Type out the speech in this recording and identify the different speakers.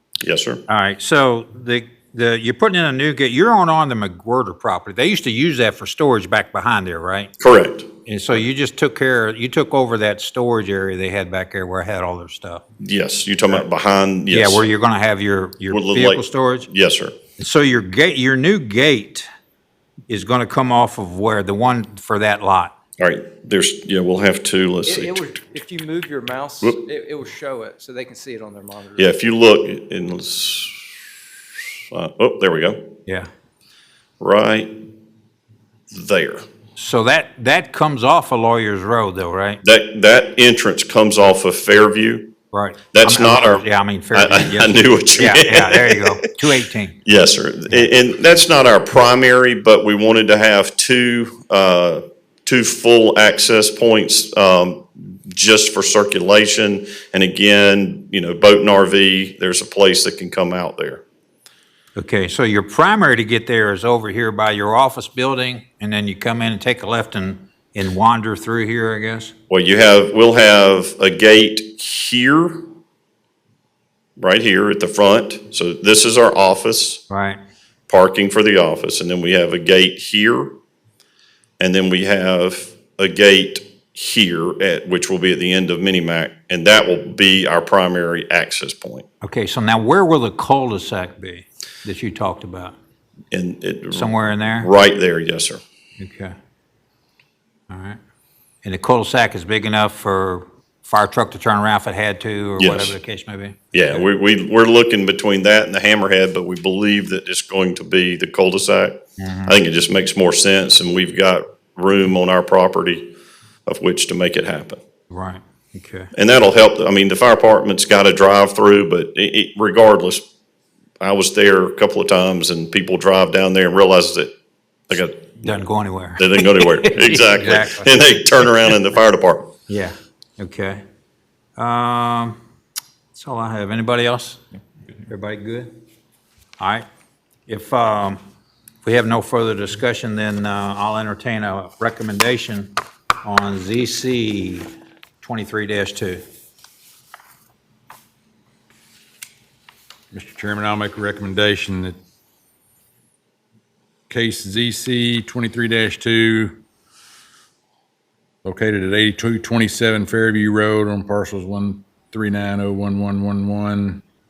Speaker 1: Yes, sir?
Speaker 2: All right, so the, the, you're putting in a new gate, you're on, on the McWhirter property. They used to use that for storage back behind there, right?
Speaker 1: Correct.
Speaker 2: And so you just took care, you took over that storage area they had back there where I had all their stuff.
Speaker 1: Yes, you're talking about behind,
Speaker 2: Yeah,
Speaker 1: yes.
Speaker 2: where you're gonna have your, your
Speaker 1: Woodland
Speaker 2: vehicle
Speaker 1: Lake.
Speaker 2: storage?
Speaker 1: Yes, sir.
Speaker 2: So your gate, your new gate is gonna come off of where, the one for that lot?
Speaker 1: All right, there's, yeah, we'll have to, let's
Speaker 3: It-
Speaker 1: see.
Speaker 3: it would- If you move your mouse,
Speaker 1: Whoop.
Speaker 3: it, it will show it, so they can see it on their monitor.
Speaker 1: Yeah, if you look, and let's, uh, oh, there we go,
Speaker 2: Yeah.
Speaker 1: right there.
Speaker 2: So that, that comes off of Lawyer's Road though, right?
Speaker 1: That, that entrance comes off of Fairview.
Speaker 2: Right.
Speaker 1: That's
Speaker 2: I mean,
Speaker 1: not our-
Speaker 2: Yeah, I mean,
Speaker 1: I,
Speaker 2: Fairview.
Speaker 1: I- I
Speaker 2: yes.
Speaker 1: knew what you
Speaker 2: Yeah,
Speaker 1: meant.
Speaker 2: yeah, there you go, 218.
Speaker 1: Yes, sir. And, and that's not our primary, but we wanted to have two, uh, two full access points, um, just for circulation. And again, you know, boat and RV, there's a place that can come out there.
Speaker 2: Okay, so your primary to get there is over here by your office building, and then you come in and take a left and, and wander through here, I guess?
Speaker 1: Well, you have, we'll have a gate here, right here at the front. So this is our office,
Speaker 2: Right,
Speaker 1: parking for the office, and then we have a gate here. And then we have a gate here at, which will be at the end of Minimac, and that will be our primary access point.
Speaker 2: okay, so now where will the cul-de-sac be that you talked about?
Speaker 1: And it,
Speaker 2: Somewhere in there?
Speaker 1: right there, yes, sir.
Speaker 2: Okay. All right. And the cul-de-sac is big enough for fire truck to turn around if it had to, or
Speaker 1: Yes.
Speaker 2: whatever the case may be?
Speaker 1: Yeah, we, we, we're looking between that and the hammerhead, but we believe that it's going to be the cul-de-sac. I think it just makes more sense and we've got room on our property of which to make it happen.
Speaker 2: Right, okay.
Speaker 1: And that'll help, I mean, the fire department's got a drive-through, but i it, regardless, I was there a couple of times and people drive down there and realize that they got,
Speaker 2: Doesn't go anywhere.
Speaker 1: they didn't go anywhere. Exactly.
Speaker 2: Exactly.
Speaker 1: And they turn around in the fire department.
Speaker 2: Yeah, okay. Um, that's all I have. Anybody else? Everybody good? All right. If, um, if we have no further discussion, then, uh, I'll entertain a recommendation on ZC twenty-three two.
Speaker 4: Mr. Chairman, I'll make a recommendation that case ZC 23-2, located at 8227 Fairview Road on parcels 139011111,